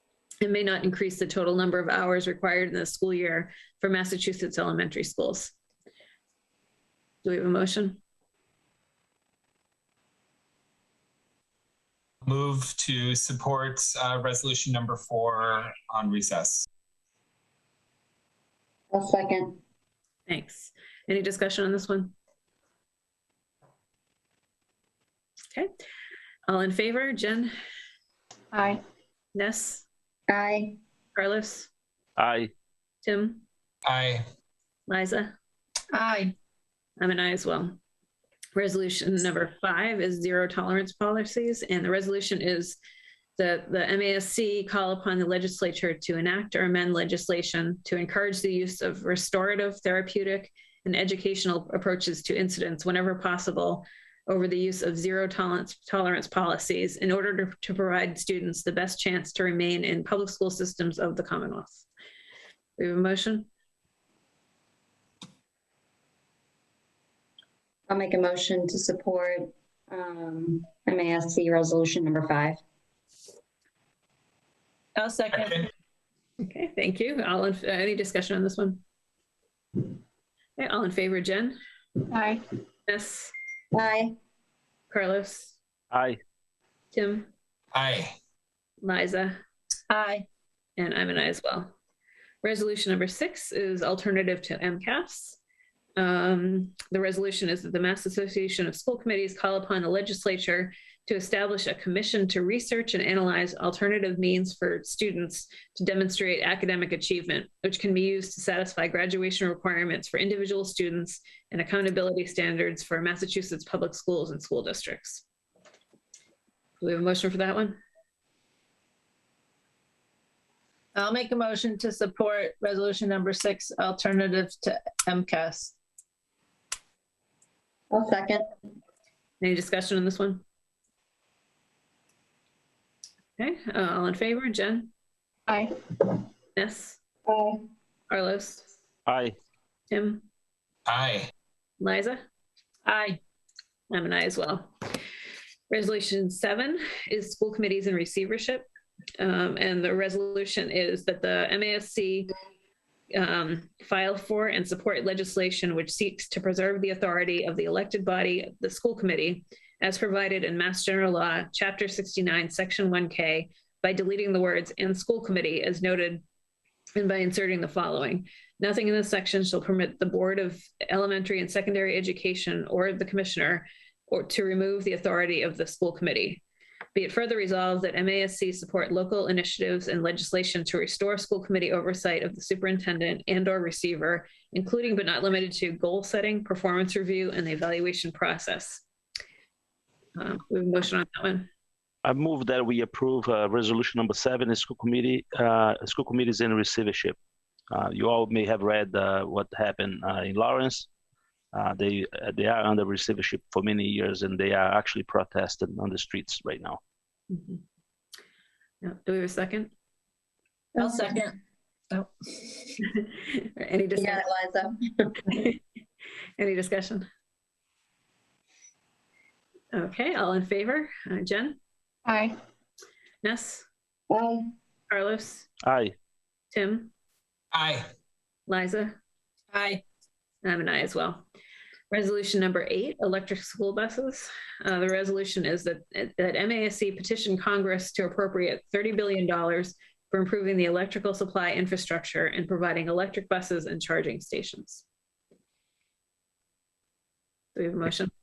It may not increase the total number of hours required in the school year for Massachusetts elementary schools. Do we have a motion? Move to support uh, resolution number four on recess. I'll second. Thanks. Any discussion on this one? Okay, all in favor, Jen, Aye. Ness, Aye. Carlos, Aye. Tim, Aye. Liza? Aye. I'm an aye as well. Resolution number five is zero tolerance policies, and the resolution is that the MASC call upon the legislature to enact or amend legislation to encourage the use of restorative, therapeutic, and educational approaches to incidents whenever possible over the use of zero tolerance, tolerance policies in order to, to provide students the best chance to remain in public school systems of the Commonwealth. We have a motion? I'll make a motion to support um, MASC Resolution Number Five. I'll second. Second. Okay, thank you. All, in- uh, any discussion on this one? Okay, all in favor, Jen? Aye. Yes. Aye. Carlos? Aye. Tim? Aye. Liza? Aye. And I'm an I as well. Resolution number six is alternative to MCAS. Um, The resolution is that the Mass Association of School Committees call upon the legislature to establish a commission to research and analyze alternative means for students to demonstrate academic achievement, which can be used to satisfy graduation requirements for individual students and accountability standards for Massachusetts public schools and school districts. Do we have a motion for that one? I'll make a motion to support resolution number six, alternative to MCAS. I'll second. Any discussion on this one? Okay, uh, all in favor, Jen? Aye. Ness? Aye. Carlos? Aye. Tim? Aye. Liza? Aye. I'm an aye as well. Resolution seven is school committees and receivership. Um, and the resolution is that the MASC um, file for and support legislation which seeks to preserve the authority of the elected body, the school committee, as provided in Mass General Law, Chapter 69, Section 1K, by deleting the words "and school committee" as noted, and by inserting the following: Nothing in this section shall permit the Board of Elementary and Secondary Education or the Commissioner or to remove the authority of the school committee. Be it further resolved that MASC support local initiatives and legislation to restore school committee oversight of the superintendent and/or receiver, including but not limited to goal setting, performance review, and the evaluation process. Um, We have a motion on that one. I move that we approve uh, resolution number seven, school committee, uh, school committees in receivership. Uh, You all may have read uh, what happened uh, in Lawrence. Uh, They, uh, they are under receivership for many years, and they are actually protesting on the streets right now. Mhm. Yeah, Do we have a second? I'll second. Oh. Any You got discussion? it, Liza. Any discussion? Okay, all in favor? Uh, Jen? Aye. Ness? Aye. Carlos? Aye. Tim? Aye. Liza? Aye. I'm an aye as well. Resolution number eight, electric school buses. Uh, the resolution is that, that MASC petitioned Congress to appropriate $30 billion for improving the electrical supply infrastructure and providing electric buses and charging stations. Do we have a motion?